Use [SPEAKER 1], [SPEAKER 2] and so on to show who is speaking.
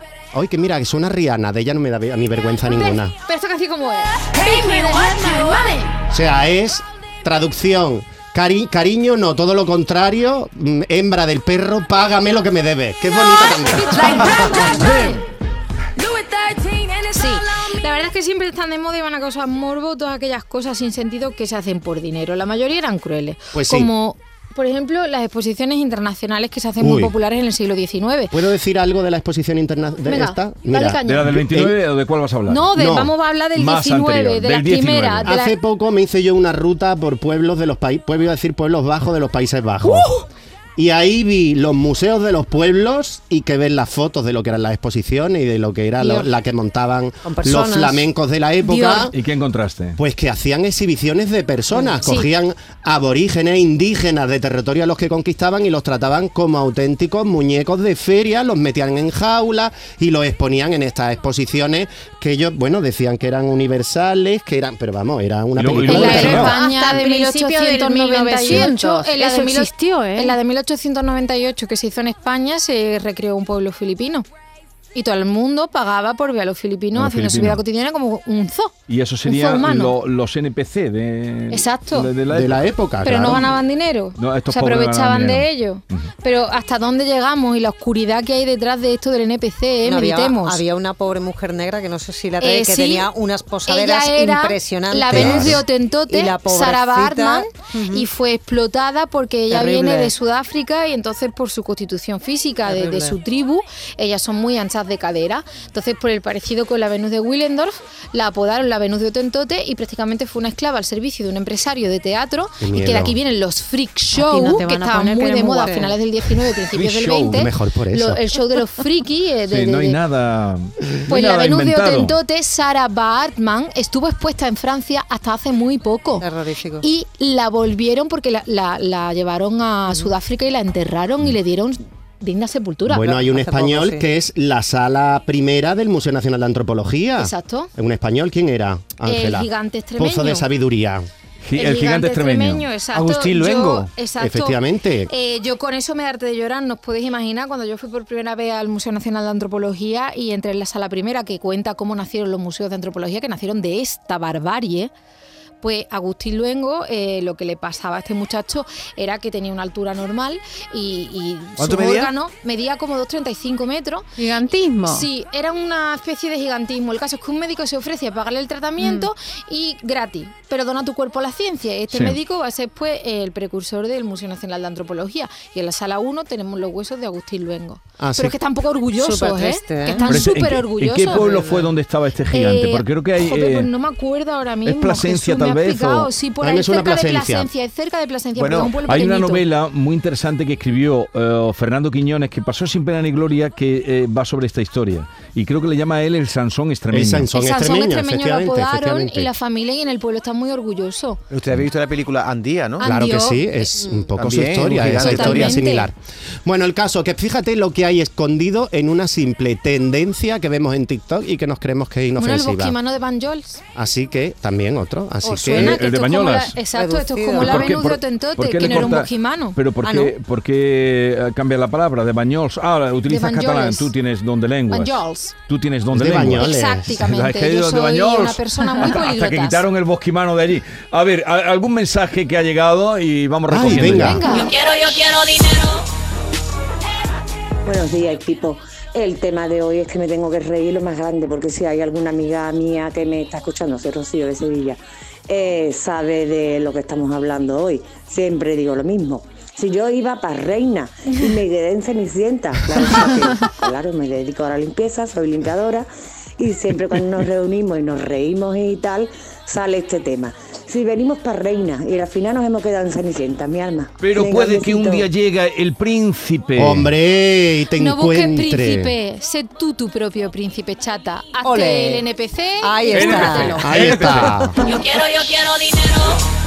[SPEAKER 1] Hoy que mira, que suena Rihanna, de ella no me da ve- a mí vergüenza ninguna.
[SPEAKER 2] Pero esta canción como es.
[SPEAKER 1] O sea, es traducción. Cari- cariño, no, todo lo contrario. mm, Hembra del perro, págame lo que me debes. Qué bonita Ah, también.
[SPEAKER 2] Sí, la verdad es que siempre están de moda y van a causar morbo todas aquellas cosas sin sentido que se hacen por dinero. La mayoría eran crueles.
[SPEAKER 1] Pues sí.
[SPEAKER 2] como, por ejemplo, las exposiciones internacionales que se hacen muy
[SPEAKER 1] Uy.
[SPEAKER 2] populares en el siglo XIX.
[SPEAKER 1] ¿Puedo decir algo de la exposición internacional de
[SPEAKER 2] Venga,
[SPEAKER 1] esta? Eh,
[SPEAKER 2] dale caña.
[SPEAKER 3] ¿De la del 29 o de cuál vas a hablar?
[SPEAKER 2] Eh, No, de-
[SPEAKER 1] Pues, No,
[SPEAKER 2] vamos a hablar del
[SPEAKER 3] más
[SPEAKER 2] 19,
[SPEAKER 3] anterior,
[SPEAKER 2] de
[SPEAKER 3] del
[SPEAKER 2] las
[SPEAKER 3] 19.
[SPEAKER 2] primeras. de la-
[SPEAKER 1] Hace poco me hice yo una ruta por pueblos de los países, pueblos decir pueblos bajos de los Países Bajos.
[SPEAKER 2] ¡Uh!
[SPEAKER 1] Y ahí vi los museos de los pueblos y que ven las fotos de lo que eran las exposiciones y de lo que era lo-
[SPEAKER 2] Dios.
[SPEAKER 1] la que montaban
[SPEAKER 4] Con
[SPEAKER 1] los
[SPEAKER 4] personas.
[SPEAKER 1] flamencos de la época.
[SPEAKER 2] Dios.
[SPEAKER 3] ¿Y qué encontraste?
[SPEAKER 1] Pues que hacían exhibiciones de personas,
[SPEAKER 2] Sí.
[SPEAKER 1] cogían aborígenes indígenas de territorio a los que conquistaban y los trataban como auténticos muñecos de feria, los metían en jaulas y los exponían en estas exposiciones que ellos, bueno, decían que eran universales, que eran, pero vamos, era una
[SPEAKER 3] Y luego- y
[SPEAKER 2] En
[SPEAKER 1] película
[SPEAKER 2] la
[SPEAKER 3] luego
[SPEAKER 2] de
[SPEAKER 1] de
[SPEAKER 3] Claro.
[SPEAKER 1] terror.
[SPEAKER 2] España
[SPEAKER 5] Hasta
[SPEAKER 2] de
[SPEAKER 5] principio del
[SPEAKER 2] 1898, en la
[SPEAKER 5] Eso
[SPEAKER 2] de mil-
[SPEAKER 5] existió, ¿eh?
[SPEAKER 2] En la de 1898 que se hizo en España se recreó un pueblo filipino. Y todo el mundo pagaba por ver a los filipinos
[SPEAKER 3] A los
[SPEAKER 2] haciendo su
[SPEAKER 3] filipinos.
[SPEAKER 2] vida cotidiana como un zoo.
[SPEAKER 3] Y eso
[SPEAKER 2] Un
[SPEAKER 3] serían
[SPEAKER 2] zoo humano.
[SPEAKER 3] los NPC de,
[SPEAKER 2] Exacto.
[SPEAKER 3] de, la
[SPEAKER 1] de la
[SPEAKER 3] época.
[SPEAKER 1] época.
[SPEAKER 2] Pero
[SPEAKER 1] claro.
[SPEAKER 2] no ganaban dinero.
[SPEAKER 3] No, estos
[SPEAKER 2] se
[SPEAKER 3] pobres no
[SPEAKER 2] aprovechaban
[SPEAKER 3] ganaban
[SPEAKER 2] de
[SPEAKER 3] dinero.
[SPEAKER 2] ello. Pero hasta dónde llegamos y la oscuridad que hay detrás de esto del NPC, eh,
[SPEAKER 4] No, había,
[SPEAKER 2] meditemos.
[SPEAKER 4] había una pobre mujer negra que no sé si la
[SPEAKER 2] Eh,
[SPEAKER 4] trae, que
[SPEAKER 2] sí.
[SPEAKER 4] tenía unas
[SPEAKER 2] Ella
[SPEAKER 4] posaderas
[SPEAKER 2] era
[SPEAKER 4] impresionantes.
[SPEAKER 2] la Venus de
[SPEAKER 1] Claro.
[SPEAKER 2] Otentote,
[SPEAKER 4] Y la
[SPEAKER 2] Sara
[SPEAKER 4] pobrecita-
[SPEAKER 2] Bartman, y fue explotada porque ella
[SPEAKER 4] Terrible.
[SPEAKER 2] viene de Sudáfrica y entonces por su constitución física de, de
[SPEAKER 4] Terrible.
[SPEAKER 2] su tribu, ellas son muy anchas de cadera. Entonces por el parecido con la Venus de Willendorf, la apodaron la Venus de Otentote y prácticamente fue una esclava al servicio de un empresario de teatro
[SPEAKER 1] Qué
[SPEAKER 2] y que de
[SPEAKER 1] miedo.
[SPEAKER 2] aquí vienen los freak
[SPEAKER 5] A ti no
[SPEAKER 2] show,
[SPEAKER 5] te
[SPEAKER 2] que
[SPEAKER 5] van a
[SPEAKER 2] estaban
[SPEAKER 5] poner que
[SPEAKER 2] muy
[SPEAKER 5] eres
[SPEAKER 2] de
[SPEAKER 5] muy
[SPEAKER 2] moda a
[SPEAKER 5] guapo.
[SPEAKER 2] finales del 19, principios del
[SPEAKER 3] show,
[SPEAKER 2] 20.
[SPEAKER 1] mejor por
[SPEAKER 2] Lo-
[SPEAKER 1] eso.
[SPEAKER 2] el show de los friki, eh, de,
[SPEAKER 3] Sí,
[SPEAKER 2] de-
[SPEAKER 3] no hay
[SPEAKER 2] de-
[SPEAKER 3] nada.
[SPEAKER 2] pues
[SPEAKER 3] no hay
[SPEAKER 2] la
[SPEAKER 3] nada
[SPEAKER 2] Venus
[SPEAKER 3] inventado.
[SPEAKER 2] de Otentote, Sara Bartman, estuvo expuesta en Francia hasta hace muy poco.
[SPEAKER 4] Terrorífico.
[SPEAKER 2] Y la volvieron porque la, la- la llevaron a Sudáfrica y la enterraron y le dieron digna sepultura.
[SPEAKER 1] Bueno, hay un
[SPEAKER 4] Hace poco,
[SPEAKER 1] español
[SPEAKER 4] sí.
[SPEAKER 1] que es la sala primera del Museo Nacional de Antropología.
[SPEAKER 2] Exacto.
[SPEAKER 1] Un español, ¿quién era?
[SPEAKER 2] El
[SPEAKER 1] Ángela.
[SPEAKER 2] gigante extremeño.
[SPEAKER 1] Pozo de sabiduría.
[SPEAKER 3] Gi- el, gigante extremeño.
[SPEAKER 2] exacto.
[SPEAKER 6] Agustín
[SPEAKER 2] Yo-
[SPEAKER 6] Luengo.
[SPEAKER 2] exacto.
[SPEAKER 1] Efectivamente.
[SPEAKER 2] Eh, yo con eso me harté de llorar, no os podéis imaginar, cuando yo fui por primera vez al Museo Nacional de Antropología y entré en la sala primera que cuenta cómo nacieron los museos de antropología, que nacieron de esta barbarie. Pues Agustín Luengo, eh, lo que le pasaba a este muchacho era que tenía una altura normal y, y
[SPEAKER 6] ¿Cuánto
[SPEAKER 2] sus
[SPEAKER 6] medía?
[SPEAKER 2] órganos medía como 2,35 metros
[SPEAKER 5] Gigantismo.
[SPEAKER 2] Sí, era una especie de gigantismo. El caso es que un médico se ofrece a pagarle el tratamiento y gratis, pero dona tu cuerpo a la ciencia.
[SPEAKER 3] Mm.
[SPEAKER 2] Este
[SPEAKER 3] Sí.
[SPEAKER 2] médico va a ser pues el precursor del Museo Nacional de Antropología. Y en la sala 1 tenemos los huesos de Agustín Luengo. pero
[SPEAKER 1] Ah, sí.
[SPEAKER 2] es que están poco orgullosos,
[SPEAKER 4] Súper
[SPEAKER 2] ¿eh?
[SPEAKER 4] triste, ¿eh?
[SPEAKER 2] Que están
[SPEAKER 3] Pero es- ¿en qué-
[SPEAKER 2] súper orgullosos.
[SPEAKER 3] ¿En qué pueblo fue donde estaba este gigante?
[SPEAKER 2] Eh,
[SPEAKER 3] Porque creo que hay.
[SPEAKER 2] jope,
[SPEAKER 3] eh,
[SPEAKER 2] pues no me acuerdo ahora mismo.
[SPEAKER 3] Plasencia,
[SPEAKER 2] Jesús, me
[SPEAKER 3] tal
[SPEAKER 2] ha
[SPEAKER 3] vez,
[SPEAKER 2] explicado.
[SPEAKER 3] o-
[SPEAKER 2] Sí, por
[SPEAKER 1] A mí
[SPEAKER 2] ahí
[SPEAKER 1] me suena
[SPEAKER 2] cerca de
[SPEAKER 1] Plasencia.
[SPEAKER 2] Plasencia, es cerca de Plasencia,
[SPEAKER 6] Bueno,
[SPEAKER 2] pero es un pueblo
[SPEAKER 3] Hay una
[SPEAKER 2] pequeñito.
[SPEAKER 3] novela muy interesante que escribió eh, Fernando Quiñones que pasó sin pena ni gloria que eh, va sobre esta historia y creo que le llama a él el Sansón extremeño.
[SPEAKER 1] El Sansón.
[SPEAKER 2] El Sansón
[SPEAKER 1] extremeño,
[SPEAKER 2] extremeño lo
[SPEAKER 1] efectivamente,
[SPEAKER 2] apodaron
[SPEAKER 1] efectivamente.
[SPEAKER 2] y la familia y en el pueblo están muy orgullosos.
[SPEAKER 6] Usted había visto la película Andía, ¿no?
[SPEAKER 2] Ah,
[SPEAKER 1] Claro que
[SPEAKER 2] Andió,
[SPEAKER 1] sí, es un poco su
[SPEAKER 6] también,
[SPEAKER 1] historia,
[SPEAKER 6] un
[SPEAKER 1] esa
[SPEAKER 6] gigante.
[SPEAKER 1] historia
[SPEAKER 2] Totalmente.
[SPEAKER 1] similar. Bueno, el caso, que fíjate lo que hay escondido en una simple tendencia que vemos en TikTok y que nos creemos que es
[SPEAKER 2] Bueno, el
[SPEAKER 1] inofensiva.
[SPEAKER 2] bosquimano de Van Jols.
[SPEAKER 1] Así que, también otro, así
[SPEAKER 2] ¿Os
[SPEAKER 1] que...
[SPEAKER 2] suena
[SPEAKER 3] El
[SPEAKER 2] que
[SPEAKER 3] de
[SPEAKER 2] esto es como
[SPEAKER 3] Bañolas.
[SPEAKER 2] la- exacto, esto es como
[SPEAKER 4] ¿Y
[SPEAKER 2] la
[SPEAKER 3] ¿Por qué-
[SPEAKER 2] Venus de
[SPEAKER 3] por- por
[SPEAKER 2] Otentote,
[SPEAKER 3] qué
[SPEAKER 2] que
[SPEAKER 3] le
[SPEAKER 2] no era un
[SPEAKER 3] corta-
[SPEAKER 2] mojimano.
[SPEAKER 3] Pero ¿por
[SPEAKER 4] Ah,
[SPEAKER 3] qué, por qué, eh, cambia la palabra de bañols? Ah, utilizas
[SPEAKER 2] Banyoles.
[SPEAKER 3] catalán, tú tienes don de lenguas.
[SPEAKER 2] Banyols.
[SPEAKER 3] Tú tienes don de,
[SPEAKER 1] De
[SPEAKER 3] lenguas.
[SPEAKER 1] Bañoles.
[SPEAKER 3] La
[SPEAKER 2] Exactamente.
[SPEAKER 3] gente
[SPEAKER 2] Yo
[SPEAKER 3] de
[SPEAKER 2] soy
[SPEAKER 3] Bañols.
[SPEAKER 2] una persona muy
[SPEAKER 3] hasta, hasta que
[SPEAKER 2] poliglota.
[SPEAKER 3] quitaron el bosquimano de allí. A ver, a- algún mensaje que ha llegado y vamos
[SPEAKER 1] Ay,
[SPEAKER 3] recogiendo.
[SPEAKER 1] venga.
[SPEAKER 3] ya.
[SPEAKER 2] Venga,
[SPEAKER 7] Quiero, yo quiero dinero.
[SPEAKER 8] Buenos días, equipo. El tema de hoy es que me tengo que reír lo más grande, porque si hay alguna amiga mía que me está escuchando, soy Rocío de Sevilla, eh, sabe de lo que estamos hablando hoy. Siempre digo lo mismo. Si yo iba para reina y me quedé en Cenicienta, claro, porque, claro, me dedico a la limpieza, soy limpiadora y siempre cuando nos reunimos y nos reímos y tal, sale este tema. Si venimos para reina y al final nos hemos quedado en Cenicienta, mi alma.
[SPEAKER 6] Pero
[SPEAKER 8] Venga,
[SPEAKER 6] puede que un
[SPEAKER 8] besito.
[SPEAKER 6] día llegue el príncipe.
[SPEAKER 1] Hombre, y te
[SPEAKER 2] no busques
[SPEAKER 1] encuentre.
[SPEAKER 2] príncipe, sé tú tu propio príncipe chata. Hazte
[SPEAKER 4] Ole.
[SPEAKER 2] el NPC.
[SPEAKER 4] Ahí
[SPEAKER 2] y
[SPEAKER 4] está.
[SPEAKER 2] disfrútalo.
[SPEAKER 1] Ahí está.
[SPEAKER 7] Yo quiero, yo quiero dinero.